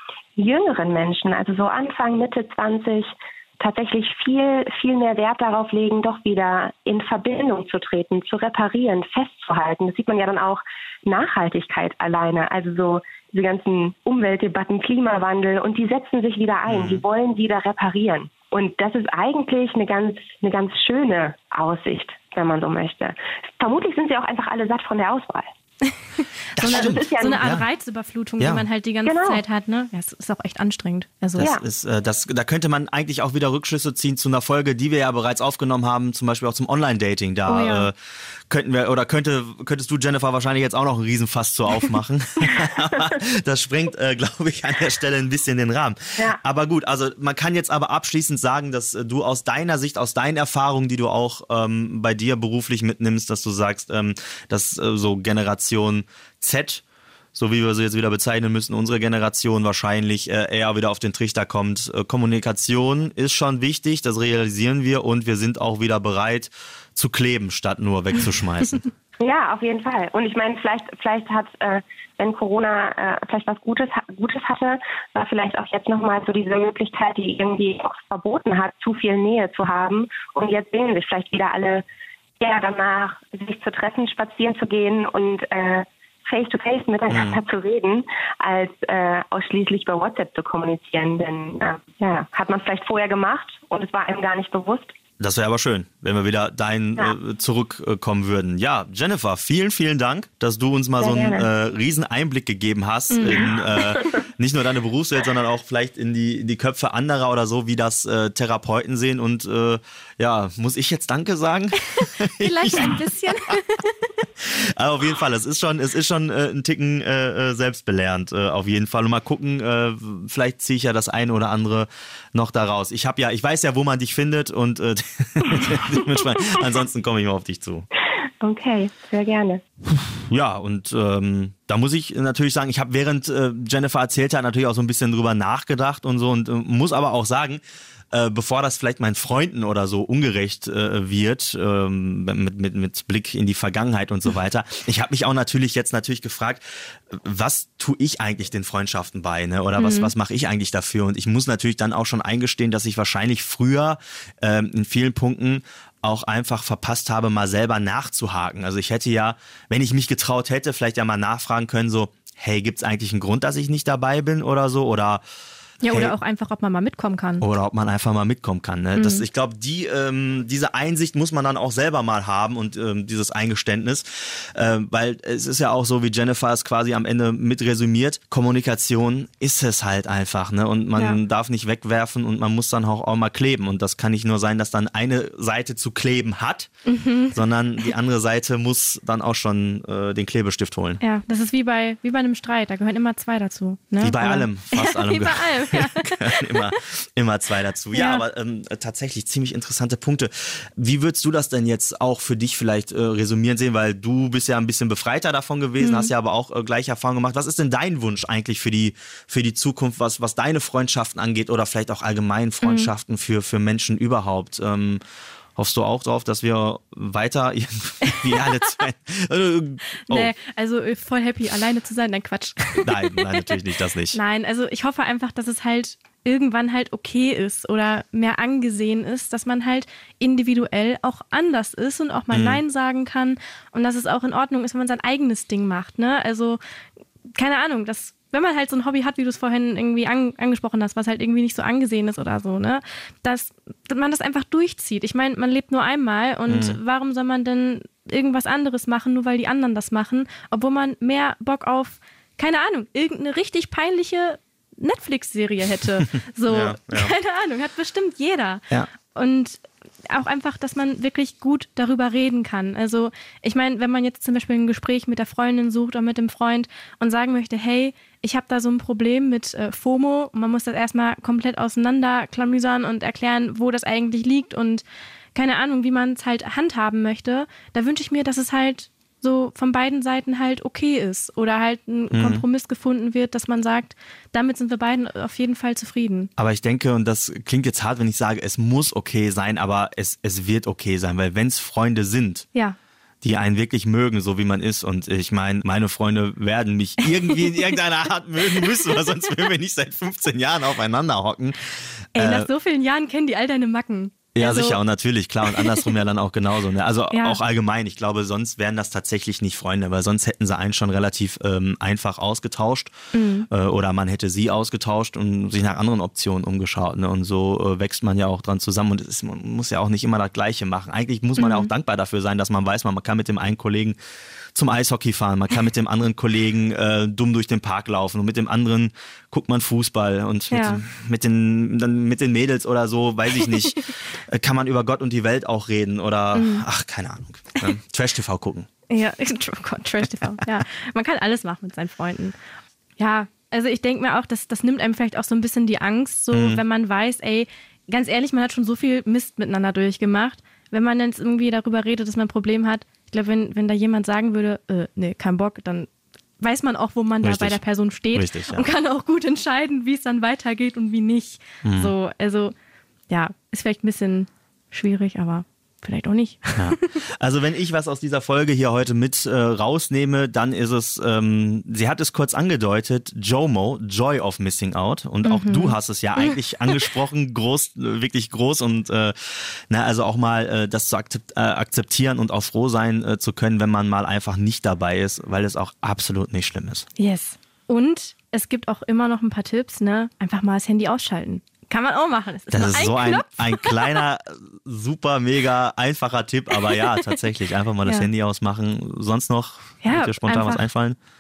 jüngeren Menschen, also so Anfang, Mitte 20, tatsächlich viel, viel mehr Wert darauf legen, doch wieder in Verbindung zu treten, zu reparieren, festzuhalten. Das sieht man ja dann auch Nachhaltigkeit alleine. Also so diese ganzen Umweltdebatten, Klimawandel und die setzen sich wieder ein. Mhm. Die wollen wieder reparieren. Und das ist eigentlich eine ganz, eine ganz schöne Aussicht, wenn man so möchte. Vermutlich sind sie auch einfach alle satt von der Auswahl. so, eine, ja so, eine, Art ja. Reizüberflutung, ja. die man halt die ganze genau. Zeit hat. Ne? Das ist auch echt anstrengend. Also das ist, äh, das, da könnte man eigentlich auch wieder Rückschlüsse ziehen zu einer Folge, die wir ja bereits aufgenommen haben, zum Beispiel auch zum Online-Dating. Da oh, ja. äh, könnten wir, oder könnte, könntest du, Jennifer, wahrscheinlich jetzt auch noch einen Riesenfass zu aufmachen. das sprengt, äh, glaube ich, an der Stelle ein bisschen den Rahmen. Ja. Aber gut, also man kann jetzt aber abschließend sagen, dass äh, du aus deiner Sicht, aus deinen Erfahrungen, die du auch ähm, bei dir beruflich mitnimmst, dass du sagst, ähm, dass äh, so Generation Z so wie wir sie jetzt wieder bezeichnen müssen, unsere Generation wahrscheinlich äh, eher wieder auf den Trichter kommt. Äh, Kommunikation ist schon wichtig, das realisieren wir und wir sind auch wieder bereit zu kleben, statt nur wegzuschmeißen. Ja, auf jeden Fall. Und ich meine, vielleicht, vielleicht hat, äh, wenn Corona äh, vielleicht was Gutes, Gutes hatte, war vielleicht auch jetzt nochmal so diese Möglichkeit, die irgendwie auch verboten hat, zu viel Nähe zu haben. Und jetzt sehen sich vielleicht wieder alle eher danach, sich zu treffen, spazieren zu gehen und äh, face-to-face miteinander mhm. zu reden, als äh, ausschließlich bei WhatsApp zu kommunizieren. Denn äh, ja, hat man vielleicht vorher gemacht und es war einem gar nicht bewusst. Das wäre aber schön, wenn wir wieder dahin ja. äh, zurückkommen würden. Ja, Jennifer, vielen, vielen Dank, dass du uns mal Sehr so einen äh, riesen Einblick gegeben hast mhm. in äh, nicht nur deine Berufswelt, sondern auch vielleicht in die, in die Köpfe anderer oder so, wie das äh, Therapeuten sehen. Und äh, ja, muss ich jetzt Danke sagen? vielleicht ein bisschen. Aber auf jeden Fall, es ist schon, es ist schon äh, ein Ticken äh, äh, selbstbelehrend, äh, auf jeden Fall. Und mal gucken, äh, vielleicht ziehe ich ja das eine oder andere noch daraus. Ich habe ja, ich weiß ja, wo man dich findet und äh, ansonsten komme ich mal auf dich zu. Okay, sehr gerne. Ja, und ähm, da muss ich natürlich sagen, ich habe während äh, Jennifer erzählt hat natürlich auch so ein bisschen drüber nachgedacht und so und äh, muss aber auch sagen, äh, bevor das vielleicht meinen Freunden oder so ungerecht äh, wird, ähm, mit, mit, mit Blick in die Vergangenheit und so weiter. Ich habe mich auch natürlich jetzt natürlich gefragt, was tue ich eigentlich den Freundschaften bei, ne? Oder was, mhm. was mache ich eigentlich dafür? Und ich muss natürlich dann auch schon eingestehen, dass ich wahrscheinlich früher ähm, in vielen Punkten auch einfach verpasst habe, mal selber nachzuhaken. Also ich hätte ja, wenn ich mich getraut hätte, vielleicht ja mal nachfragen können, so, hey, gibt es eigentlich einen Grund, dass ich nicht dabei bin oder so? Oder ja, oder hey, auch einfach, ob man mal mitkommen kann. Oder ob man einfach mal mitkommen kann. Ne? Mhm. Das, ich glaube, die, ähm, diese Einsicht muss man dann auch selber mal haben und ähm, dieses Eingeständnis. Äh, weil es ist ja auch so, wie Jennifer es quasi am Ende mit resümiert, Kommunikation ist es halt einfach. Ne? Und man ja. darf nicht wegwerfen und man muss dann auch, auch mal kleben. Und das kann nicht nur sein, dass dann eine Seite zu kleben hat, mhm. sondern die andere Seite muss dann auch schon äh, den Klebestift holen. Ja, das ist wie bei, wie bei einem Streit. Da gehören immer zwei dazu. Ne? Wie bei allem, fast allem. wie bei allem. immer, immer zwei dazu. Ja, ja aber ähm, tatsächlich ziemlich interessante Punkte. Wie würdest du das denn jetzt auch für dich vielleicht äh, resümieren sehen? Weil du bist ja ein bisschen befreiter davon gewesen, mhm. hast ja aber auch äh, gleich Erfahrung gemacht. Was ist denn dein Wunsch eigentlich für die, für die Zukunft, was, was deine Freundschaften angeht oder vielleicht auch allgemein Freundschaften mhm. für, für Menschen überhaupt? Ähm, Hoffst du auch drauf, dass wir weiter wie alle zwei. oh. Nee, also äh, voll happy, alleine zu sein, nein, Quatsch. Nein, nein, natürlich nicht, das nicht. Nein, also ich hoffe einfach, dass es halt irgendwann halt okay ist oder mehr angesehen ist, dass man halt individuell auch anders ist und auch mal mhm. Nein sagen kann und dass es auch in Ordnung ist, wenn man sein eigenes Ding macht. Ne? Also, keine Ahnung, das wenn man halt so ein Hobby hat, wie du es vorhin irgendwie an, angesprochen hast, was halt irgendwie nicht so angesehen ist oder so, ne, dass, dass man das einfach durchzieht. Ich meine, man lebt nur einmal und mhm. warum soll man denn irgendwas anderes machen, nur weil die anderen das machen, obwohl man mehr Bock auf, keine Ahnung, irgendeine richtig peinliche Netflix-Serie hätte. So, ja, ja. keine Ahnung, hat bestimmt jeder. Ja. Und auch einfach, dass man wirklich gut darüber reden kann. Also ich meine, wenn man jetzt zum Beispiel ein Gespräch mit der Freundin sucht oder mit dem Freund und sagen möchte, hey, ich habe da so ein Problem mit äh, FOMO man muss das erstmal komplett auseinanderklamüsern und erklären, wo das eigentlich liegt und keine Ahnung, wie man es halt handhaben möchte, da wünsche ich mir, dass es halt so von beiden Seiten halt okay ist oder halt ein mhm. Kompromiss gefunden wird, dass man sagt, damit sind wir beiden auf jeden Fall zufrieden. Aber ich denke, und das klingt jetzt hart, wenn ich sage, es muss okay sein, aber es, es wird okay sein, weil wenn es Freunde sind, ja die einen wirklich mögen, so wie man ist. Und ich meine, meine Freunde werden mich irgendwie in irgendeiner Art mögen müssen, weil sonst würden wir nicht seit 15 Jahren aufeinander hocken. Ey, nach äh, so vielen Jahren kennen die all deine Macken. Ja, also, sicher, und natürlich, klar, und andersrum ja dann auch genauso. Ne? Also ja. auch allgemein, ich glaube, sonst wären das tatsächlich nicht Freunde, weil sonst hätten sie einen schon relativ ähm, einfach ausgetauscht mhm. äh, oder man hätte sie ausgetauscht und sich nach anderen Optionen umgeschaut. Ne? Und so äh, wächst man ja auch dran zusammen und ist, man muss ja auch nicht immer das Gleiche machen. Eigentlich muss man mhm. ja auch dankbar dafür sein, dass man weiß, man kann mit dem einen Kollegen zum Eishockey fahren, man kann mit dem anderen Kollegen äh, dumm durch den Park laufen und mit dem anderen guckt man Fußball und ja. mit, mit, den, dann mit den Mädels oder so, weiß ich nicht, äh, kann man über Gott und die Welt auch reden oder, mhm. ach, keine Ahnung, ne? Trash-TV gucken. Ja, oh Trash-TV, ja. Man kann alles machen mit seinen Freunden. Ja, also ich denke mir auch, dass das nimmt einem vielleicht auch so ein bisschen die Angst, so mhm. wenn man weiß, ey, ganz ehrlich, man hat schon so viel Mist miteinander durchgemacht. Wenn man jetzt irgendwie darüber redet, dass man ein Problem hat, ich glaube, wenn, wenn da jemand sagen würde, äh, nee, kein Bock, dann weiß man auch, wo man Richtig. da bei der Person steht Richtig, ja. und kann auch gut entscheiden, wie es dann weitergeht und wie nicht. Mhm. So, also ja, ist vielleicht ein bisschen schwierig, aber vielleicht auch nicht. Ja. Also wenn ich was aus dieser Folge hier heute mit äh, rausnehme, dann ist es, ähm, sie hat es kurz angedeutet, JOMO, Joy of Missing Out. Und auch mhm. du hast es ja eigentlich angesprochen, groß, wirklich groß und äh, na, also auch mal äh, das zu akzept, äh, akzeptieren und auch froh sein äh, zu können, wenn man mal einfach nicht dabei ist, weil es auch absolut nicht schlimm ist. Yes. Und es gibt auch immer noch ein paar Tipps, ne? Einfach mal das Handy ausschalten. Kann man auch machen. Das ist, das ist so ein, ein, kleiner, super, mega einfacher Tipp, aber ja, tatsächlich. Einfach mal das ja. Handy ausmachen. Sonst noch? Ja, wird dir spontan einfach, was einfallen?